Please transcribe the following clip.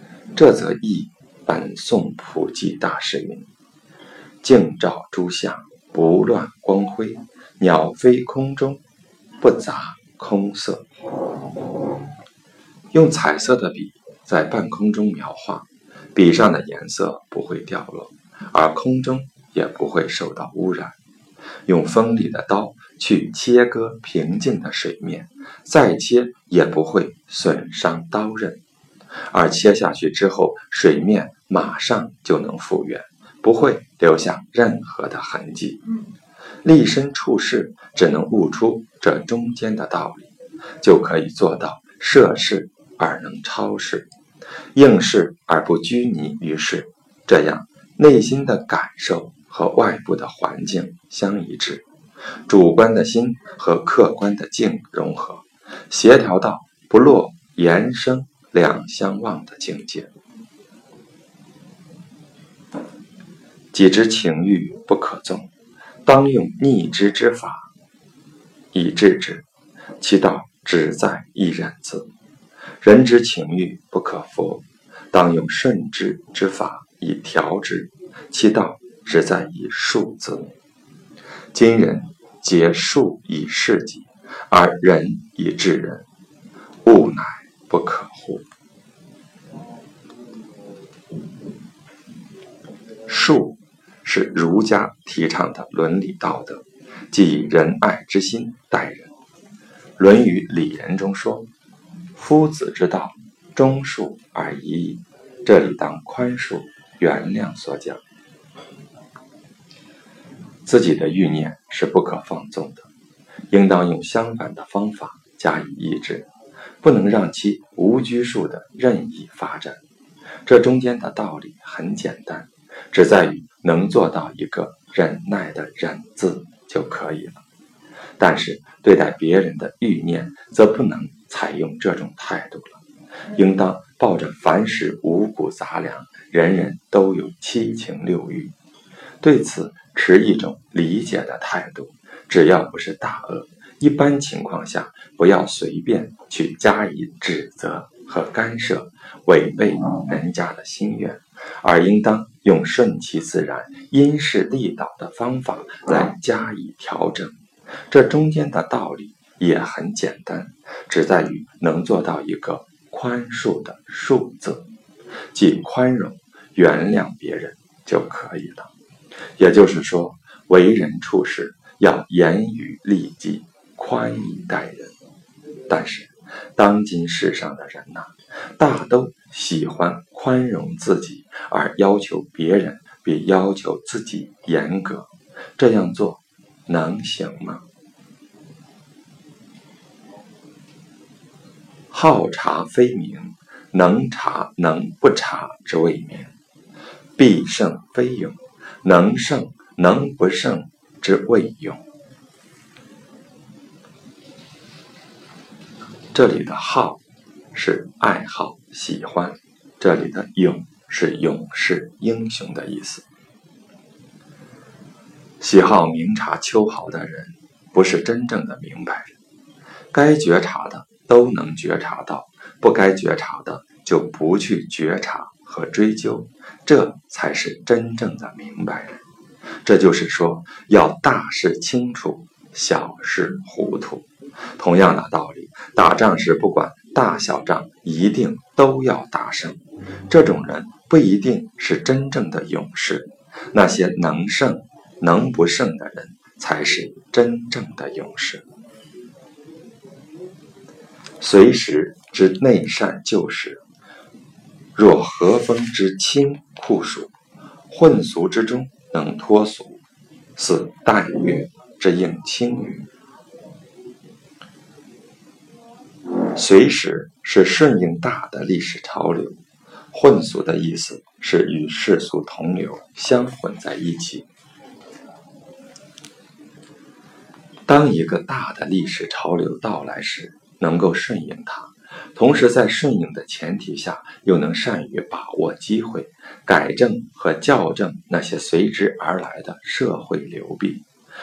这则译本宋普济大师云：“静照诸相，不乱光辉；鸟飞空中，不杂空色。”用彩色的笔在半空中描画，笔上的颜色不会掉落，而空中也不会受到污染。用锋利的刀去切割平静的水面，再切也不会损伤刀刃，而切下去之后，水面马上就能复原，不会留下任何的痕迹。立身处世，只能悟出这中间的道理，就可以做到涉世而能超世，应世而不拘泥于世。这样，内心的感受。和外部的环境相一致，主观的心和客观的境融合，协调到不落言声两相忘的境界。己之情欲不可纵，当用逆之之法，以治之，其道只在一忍字。人之情欲不可服，当用顺治之法以调之，其道只在以数字。今人皆术以事己，而仁以治人，物乃不可乎？术是儒家提倡的伦理道德，即以仁爱之心待人。《论语里仁》中说：“夫子之道，忠恕而已矣。”这里当宽恕、原谅所讲。自己的欲念是不可放纵的，应当用相反的方法加以抑制，不能让其无拘束的任意发展。这中间的道理很简单。只在于能做到一个忍耐的“忍”字就可以了。但是对待别人的欲念，则不能采用这种态度了，应当抱着凡事五谷杂粮，人人都有七情六欲，对此持一种理解的态度。只要不是大恶，一般情况下不要随便去加以指责和干涉，违背人家的心愿。而应当用顺其自然、因势利导的方法来加以调整。这中间的道理也很简单，只在于能做到一个宽恕的“恕”字，即宽容、原谅别人就可以了。也就是说，为人处事要严于律己、宽以待人。但是，当今世上的人呐，大都喜欢宽容自己，而要求别人比要求自己严格。这样做能行吗？好察非明，能察能不察之谓明；必胜非勇，能胜能不胜之谓勇。这里的好。是爱好、喜欢，这里的勇是勇士、英雄的意思。喜好明察秋毫的人，不是真正的明白人。该觉察的都能觉察到，不该觉察的就不去觉察和追究，这才是真正的明白人。这就是说，要大事清楚，小事糊涂。同样的道理，打仗时不管。大小仗一定都要打胜，这种人不一定是真正的勇士。那些能胜能不胜的人，才是真正的勇士。随时之内善救时，若和风之清酷暑，混俗之中能脱俗，似淡月之应清雨。随时是顺应大的历史潮流，混俗的意思是与世俗同流，相混在一起。当一个大的历史潮流到来时，能够顺应它，同时在顺应的前提下，又能善于把握机会，改正和校正那些随之而来的社会流弊，